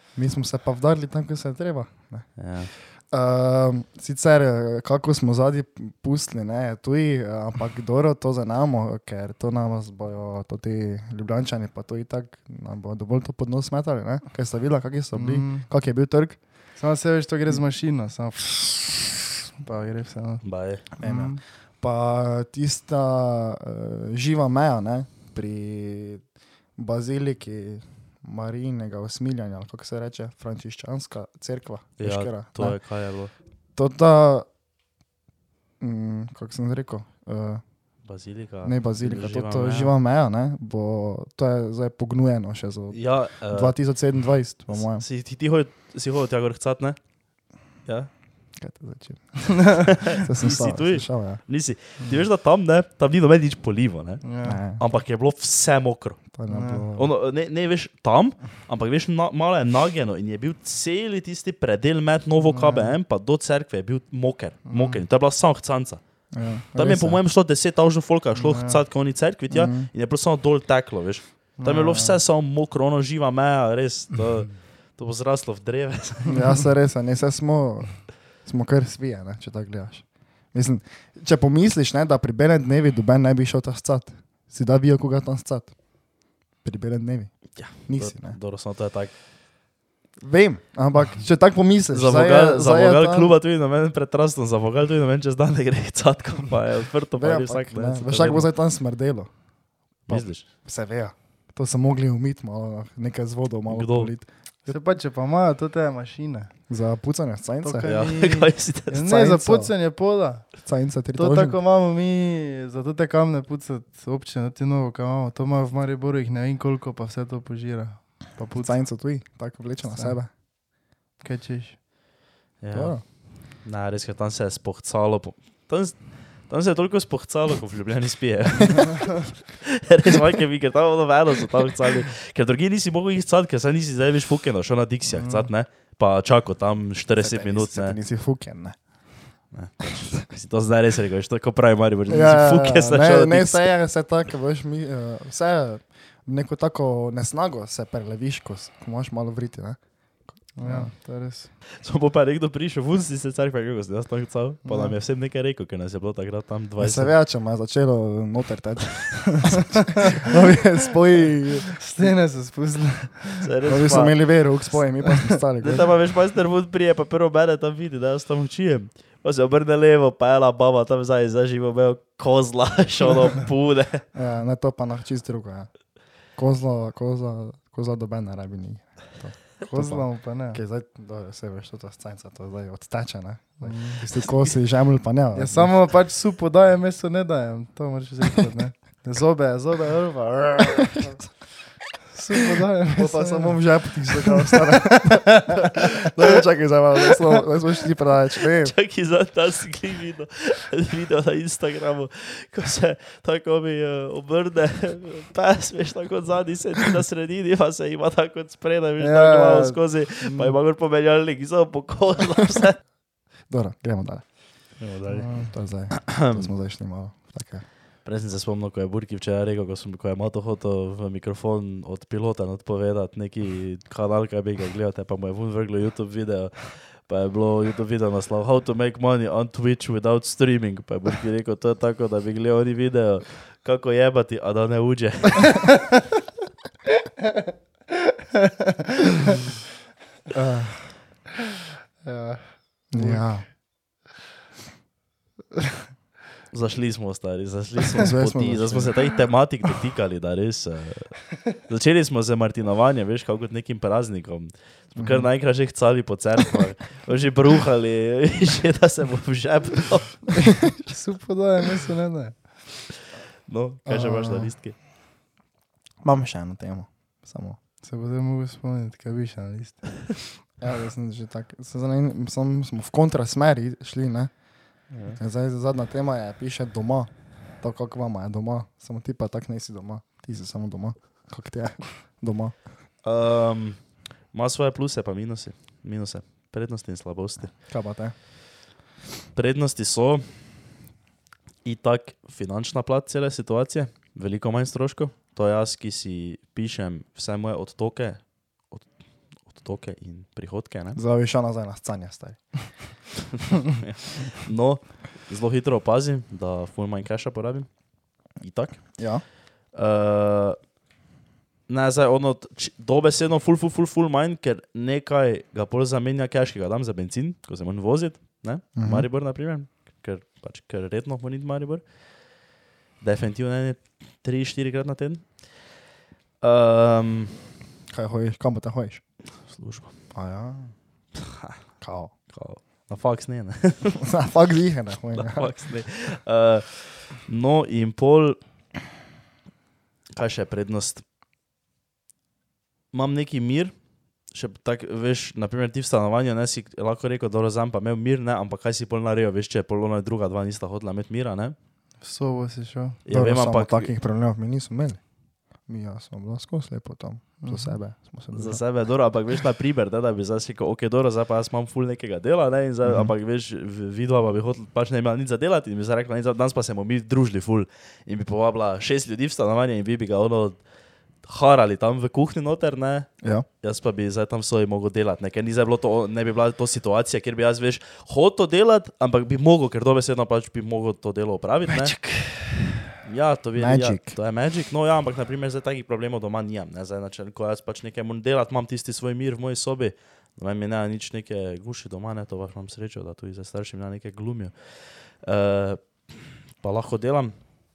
Mi smo se pa vdarili tam, kjer se je treba. Ne. Ja. Um, sicer, eh, kako smo zadnji pustili, ne, tuji, eh, ampak dobro to zanamo, ker to nam bojo to ti ljubljančani, pa to itak nam bo dovolj to pod nos metali, ne, ker sta videla, kakšni so bili, mm. Mm. kak je bil trg. Samo se veš, to gre z mašino, samo pa gre vse. No. Baj. Vem, ja. Pa tista uh, živa meja, ne, pri baziliki Marijinega usmiljanja, ali kako se reče, frančiščanska cerkva, Ja, Peškera, To je kaj je bilo. To, da, mm, kako sem rekel, uh, Bazilika. Ne, bazilika, to, Živa to meja. živa meja, ne, bo, to je zdaj pognujeno še za Ja, eh, 2027, po mojem. Si ti, ti hodil, si hodil tja gor hcat, ne? Ja, Kaj te začne? To sem Nisi slišal, tuj? slišal, ja. nisi. Ti veš, da tam, ne, tam ni noben nič polivo, ne? Ja. Ne, Ampak je bilo vse mokro. to je ne Ne. bilo. Ono, ne, ne veš tam, ampak veš, na, malo je nageno in je bil cel tisti predel med Novo Ja. KBM, pa do cerkve je bil moker, moker. In to je bila samo hcanca. Ja, Tam je Mm. res po mojem šlo 10.000 folka, je šlo Ja. hcat, ko oni cerkvi tja Mhm. in je bilo samo dol teklo, veš. Tam je Ja, bilo vse samo mokro, ono živa meja, res. Mm. To, to bo zraslo v dreve. Ja, se res, a ne se smo, smo kar svije, ne, če tako gledaš. Mislim, če pomisliš, ne, da pri belem dnevi doben ne bi šel ta scat, si da bi koga tam scat. Pri belem dnevi. Ja, Nisi, ne. Dobro, samo to je tako. Vem, ampak če tako pomisliš, Za zdaj je- vogal, za zdaj je vogal tam- kluba tudi na meni pretrasno, za vogal tudi na meni čez dan ne gre hcat, pa je odprto, pa Ve, je ampak, vsak Ja, ne, dan. Veš, tako bo zdaj tam smrdelo. pa- Misliš? Se ve, ja. to so mogli umiti, malo, nekaj z vodo, malo Kdo? polit. Se pa če pa imajo to te mašine. Za pucanje cajnca, Tukaj. okay. Ja, ni- kaj si te? Ja, Ne, Cajnco. za pucanje poda. cajnca tri To tako tožen. imamo mi, zato te kamne pucati občine, ti novo, kaj imamo. To ima v Mariboru, jih ne vem koliko, pa vse to požira. Pa pucaj, Cajnca tuji, tako vleče na Saj. sebe. kaj češ. Ja. Ja. Ne, res, ker tam se je spohcalo. Po... Tam, s- tam se je toliko spohcalo, kot v Ljubljani spije. res majke mi, ker tam ono vedno so tam hcali. Ker drugi nisi mogel jih hcati, ker saj nisi zdaj več fukeno, šel na Dixija hcat, ne? Pa čakal tam 40 minut, Se te ne? Mhm. nisi fuken, ne. Si to zdaj res rekel, veš, tako pravi Maribor, da si Ja, fuken, sem šel na ne, ne, Dixija. vse je, vse tako, veš, mi, eh, vse je neko tako nesnago se preleviš, ko, s- ko imaš malo vriti, ne. Ja, to je res. Smo pa, pa nekdo prišel, vun si se carkva, kako si nas tam hcal, pa nam je vsem nekaj rekel, ker nas je bilo takrat tam Ja, Se 20. ve, če me je začelo noter teči. no, je spoji, Stene se spustile. Se res no, vi pa- smo imeli vero, spoji, mi pa smo stali. Da tam pa veš, majster vod prije, pa prvo mene tam vidi, da jaz tam učijem. Pa se obrne levo, pa je la baba tam zdaj zaživo, imel kozla, šolo pude. Ja, ne to pa na čist drugo. Ja. Kozla, kozla, kozla doben ne rabi ni. Kozlamo pa ne. Okay, zdaj, do, se veš, to je scenca, to zdaj odteče. ne. Zdaj, Mhm. Tisti kosi žemlj pa ne. Ja, samo pač su podajem, meso ne dajem. To moraš vzeti kot ne. Zobe, zobe, rva. Su podajem. To pa samo v žepu ti se kao stane. Ne, ne, No, ja, čakaj, zdaj malo, zdaj smo- zdaj smo šli preveč. Ne, Čak in za ta skli videl, videl na Instagramu, ko se tako mi eh, obrne, pes veš tako od zadnji sedi na sredini, pa se ima tako od spredaj, veš, Ja, tako malo skozi, pa ima gor pomenjalnik, in samo pokozla vse. Dobro, gremo dalje. No, To je zdaj. To smo zdaj šli malo. v Take. Prej sem se spomnil, ko je Burki včeraj rekel, ko, sem, ko je Mato hotel v mikrofon od pilota odpovedati neki kanal, kaj bi ga gledal, pa mu je vun vrglo YouTube video. Pa je bilo YouTube video naslov How to make money on Twitch without streaming. Pa je Burki rekel, to je tako, da bi gledal oni video, kako jebati, a da ne uđe. Ja. Ja, Zašli smo, stari, zašli smo Zdaj s smo poti, zdaj smo se teh tematik dotikali, da res. eh, Začeli smo z martinovanjem, veš, kako kot nekim praznikom. Smo Mhm. kar naenkrat že hcali po cerkvah, že bruhali, že da se bo žepno. Su podajem, meso ne dajem. No, kaj že imaš na listki? imam še eno temo. Samo. Se bo zdaj mogel spomniti, kaj bi še na listi. Ja, jaz sem že tako, se zanimam, sam smo v kontrasmeri šli, ne? Ja. Zdaj zadnja tema je, piše doma, tako kako vama je doma, samo ti pa tako nisi doma, ti si samo doma, kako ti je doma. Um, ima svoje pluse, pa minuse. minuse. Prednosti in slabosti. Kaj pa te? Prednosti so itak finančna plat cele situacije, veliko manj stroškov. To jaz, ki si pišem vse moje odtoke, od, odtoke in prihodke. Ne? Zdaj bi šel nazaj na scanje, stari. No, zelo hitro opazim, da ful manj keša porabim. Itak. Ja, Uh, ne, zdaj ono, t- č- dobesedno, ful, ful, ful, ful manj, ker nekaj ga bolj zamenja cache, ki ga dam za benzin, ko se moram voziti, ne, uh Mhm. -huh. Maribor, naprimer, ker, pač, ker redno moram iti v Maribor. Definitivno ne, tri, štiri krat na teden. Um, kaj hojiš, kam pa te hojiš? služba. A ja. Kao. Kao. Na faks ne, ne. Na fakt zihe, ne hojem. Na faks ne. Uh, no in pol, kaj še je prednost? Imam neki mir, še tako, veš, naprimer ti v stanovanju, ne si lahko rekel, dobro, zam pa imel mir, ne, ampak kaj si pol naredil, veš, če je pol ona druga dva nista hodila med mira, ne? V sobo si šel. Ja, vem, ampak Takih problemov mi nismo imeli. Mi ja, smo bili skozi lepo tam, za sebe. smo se Mhm. Za držali. sebe je dobro, ampak veš, na primer, da, da bi zdaj rekel, ok, dobro, zdaj pa jaz imam ful nekega dela, ne, in zdaj, mm -hmm. ampak veš, v- vidva pa bi hotel, pač ne imela nič za delati in bi zdaj rekla, "Nič za- danes pa se bomo mi družili ful in bi povabila šest ljudi v stanovanje in vi bi ga ono harali tam v kuhinji noter, ne, Ja. jaz pa bi zdaj tam svoj mogel delati, ne, ker ni zdaj bilo to, ne bi bila to situacija, kjer bi jaz, veš, hotel delati, ampak bi mogel, ker dobesedno pač bi mogel to delo opraviti, ne. Ja, to, bi, ja, Magic. to je magic. No, ja, ampak naprimer, zdaj takih problemov doma nimam. ne. Zdaj, Znači, ko jaz pač nekaj moram delati, imam tisti svoj mir v moji sobi. Doma mi ne nič neke guši doma, ne to pač imam srečo, da tudi za staršem ne nekaj glumijo. Uh, pa lahko delam.